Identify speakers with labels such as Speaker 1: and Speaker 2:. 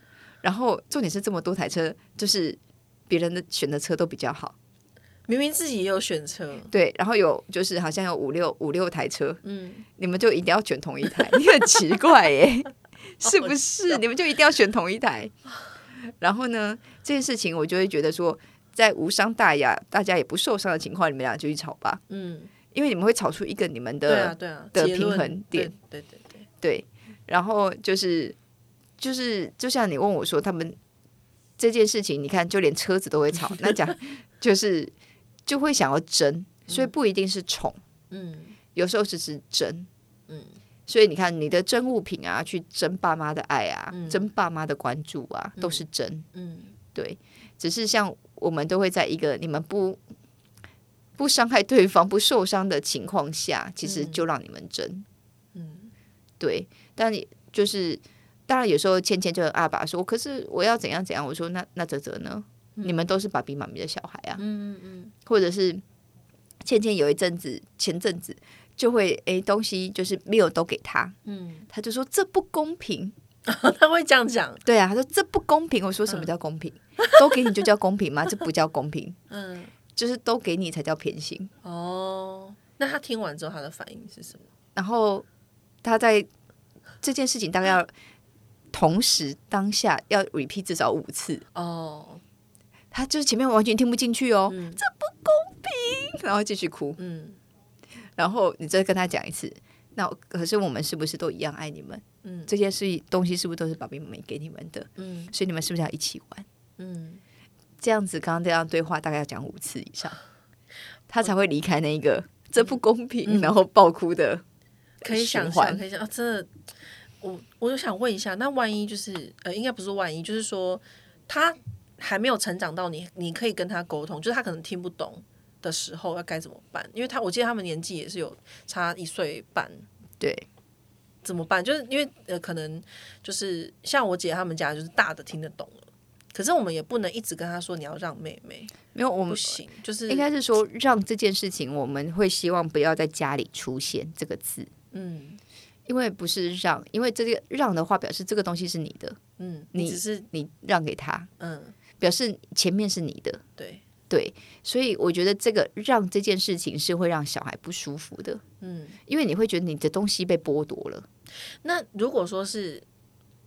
Speaker 1: 然后重点是这么多台车，就是别人的选的车都比较好，
Speaker 2: 明明自己也有选车，
Speaker 1: 对。然后有就是好像有五六五六台车，
Speaker 2: 嗯，
Speaker 1: 你们就一定要选同一台，你很奇怪耶、 是不是？你们就一定要选同一台。然后呢，这件事情我就会觉得说，在无伤大雅、大家也不受伤的情况，你们俩就去吵吧，
Speaker 2: 嗯，
Speaker 1: 因为你们会吵出一个你们的
Speaker 2: 对啊对啊，
Speaker 1: 的
Speaker 2: 结论
Speaker 1: 平衡点，
Speaker 2: 对对对对，
Speaker 1: 对，然后就是就是，就像你问我说，他们这件事情，你看，就连车子都会吵，那 讲就是就会想要争，所以不一定是宠，
Speaker 2: 嗯
Speaker 1: 有时候只是争。
Speaker 2: 嗯，
Speaker 1: 所以你看，你的争物品啊，去争爸妈的爱啊，
Speaker 2: 嗯
Speaker 1: 争爸妈的关注啊，都是争。
Speaker 2: 嗯
Speaker 1: 对，只是像我们都会在一个你们不不伤害对方、不受伤的情况下，其实
Speaker 2: 嗯
Speaker 1: 就让你们争。
Speaker 2: 嗯
Speaker 1: 对，但你就是当然有时候倩倩就很阿爸说，可是我要怎样怎样，我说那那泽泽呢？你们都是爸比妈咪的小孩啊，
Speaker 2: 嗯嗯
Speaker 1: 或者是倩倩有一阵子前阵子就会诶东西就是没有都给他，
Speaker 2: 嗯，
Speaker 1: 他就说这不公平。
Speaker 2: 他会这样讲，
Speaker 1: 对啊，他说这不公平。我说什么叫公平？都给你就叫公平吗？这不叫公平，
Speaker 2: 嗯。
Speaker 1: 就是都给你才叫偏心。
Speaker 2: 哦，那他听完之后他的反应是什么？
Speaker 1: 然后他在这件事情大概要同时当下要 repeat 至少五次。
Speaker 2: 哦，
Speaker 1: 他就是前面完全听不进去哦，
Speaker 2: 嗯
Speaker 1: 然后继续哭，
Speaker 2: 嗯
Speaker 1: 然后你再跟他讲一次。那可是我们是不是都一样爱你们？
Speaker 2: 嗯
Speaker 1: 这些事情东西是不是都是爸比妈咪给你们的？
Speaker 2: 嗯
Speaker 1: 所以你们是不是要一起玩？
Speaker 2: 嗯，
Speaker 1: 这样子，刚刚这样对话大概要讲五次以上，他才会离开那一个这不公平，
Speaker 2: 嗯
Speaker 1: 然后爆哭的。
Speaker 2: 可以想
Speaker 1: 循环
Speaker 2: 象，可以想啊，真的，我我就想问一下，那万一就是呃，应该不是万一，就是说他还没有成长到你，你可以跟他沟通，就是他可能听不懂的时候要该怎么办？因为他我记得他们年纪也是有差一岁半，
Speaker 1: 对，
Speaker 2: 怎么办？就是因为呃，可能就是像我姐他们家就是大的听得懂了。可是我们也不能一直跟他说你要让妹妹，
Speaker 1: 没有我
Speaker 2: 不
Speaker 1: 们
Speaker 2: 行，就是
Speaker 1: 应该是说让这件事情，我们会希望不要在家里出现这个字，
Speaker 2: 嗯
Speaker 1: 因为不是让，因为这个让的话表示这个东西是你的，
Speaker 2: 嗯，你
Speaker 1: 你
Speaker 2: 只是
Speaker 1: 你让给他，
Speaker 2: 嗯，
Speaker 1: 表示前面是你的。
Speaker 2: 对，
Speaker 1: 对，所以我觉得这个让这件事情是会让小孩不舒服的，
Speaker 2: 嗯。
Speaker 1: 因为你会觉得你的东西被剥夺了。
Speaker 2: 那如果说是